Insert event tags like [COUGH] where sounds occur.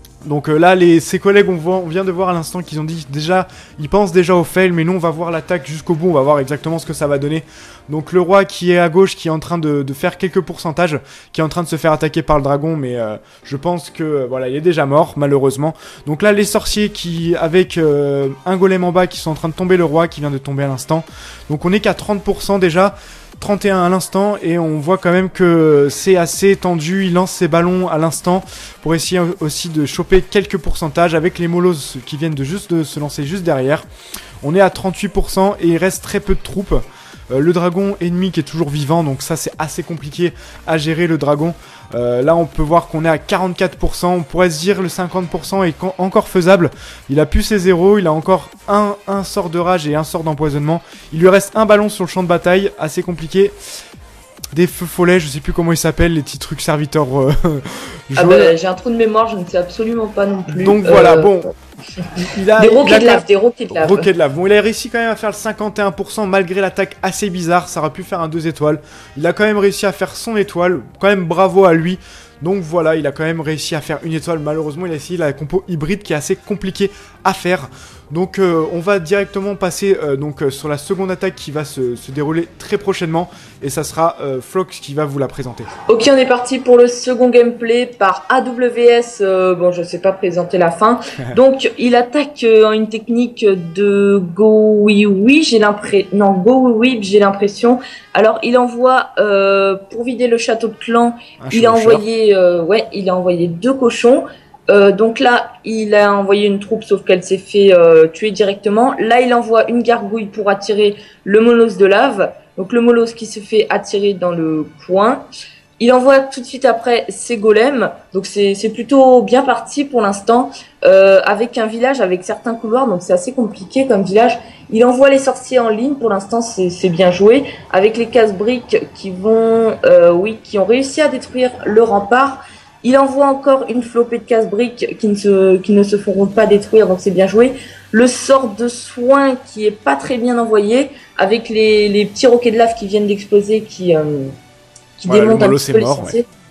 Donc euh, là, les, ses collègues, on, vient de voir à l'instant qu'ils ont dit déjà, ils pensent déjà au fail, mais nous on va voir l'attaque jusqu'au bout, on va voir exactement ce que ça va donner. Donc le roi qui est à gauche, qui est en train de, faire quelques pourcentages, qui est en train de se faire attaquer par le dragon, mais euh, je pense que euh, voilà, il est déjà mort, malheureusement. Donc là, les sorciers qui, avec un golem en bas, qui sont en train de tomber le roi, qui vient de tomber à l'instant. Donc on est qu'à 30% déjà. 31 à l'instant et on voit quand même que c'est assez tendu. Il lance ses ballons à l'instant pour essayer aussi de choper quelques pourcentages avec les molos qui viennent de juste de se lancer juste derrière. On est à 38% et il reste très peu de troupes. Euh, le dragon ennemi qui est toujours vivant, donc ça c'est assez compliqué à gérer le dragon. Euh, là on peut voir qu'on est à 44%, on pourrait se dire le 50% est encore faisable. Il a plus ses zéros, il a encore un, un sort de rage et un sort d'empoisonnement. Il lui reste un ballon sur le champ de bataille, assez compliqué des feux follets, je sais plus comment ils s'appellent, les petits trucs serviteurs. Euh, [LAUGHS] ah bah, j'ai un trou de mémoire, je ne sais absolument pas non plus. Donc voilà, bon, il a, des roquets de lave, des roquets de lave. Roquets de lave. Bon, il a réussi quand même à faire le 51% malgré l'attaque assez bizarre. Ça aurait pu faire un 2 étoiles. Il a quand même réussi à faire son étoile. Quand même bravo à lui. Donc voilà, il a quand même réussi à faire une étoile. Malheureusement, il a essayé la compo hybride qui est assez compliquée à faire. Donc euh, on va directement passer euh, donc, euh, sur la seconde attaque qui va se, dérouler très prochainement et ça sera Flox qui va vous la présenter. Ok on est parti pour le second gameplay par AWS, bon je sais pas présenter la fin. [LAUGHS] donc il attaque en une technique de Go Oui Oui, j'ai l'impression, non Go Oui j'ai l'impression. Alors il envoie pour vider le château de clan, il a envoyé, ouais il a envoyé deux cochons. Euh, donc là, il a envoyé une troupe, sauf qu'elle s'est fait euh, tuer directement. Là, il envoie une gargouille pour attirer le molos de lave. Donc le molos qui se fait attirer dans le coin. Il envoie tout de suite après ses golems. Donc c'est plutôt bien parti pour l'instant. Euh, avec un village avec certains couloirs, donc c'est assez compliqué comme village. Il envoie les sorciers en ligne. Pour l'instant, c'est bien joué. Avec les casse-briques qui vont, oui, qui ont réussi à détruire le rempart. Il envoie encore une flopée de casse-briques qui, ne se, qui ne se feront pas détruire, donc c'est bien joué. Le sort de soin qui est pas très bien envoyé, avec les, les petits roquets de lave qui viennent d'exploser, qui, euh, qui démontent un petit peu mort, les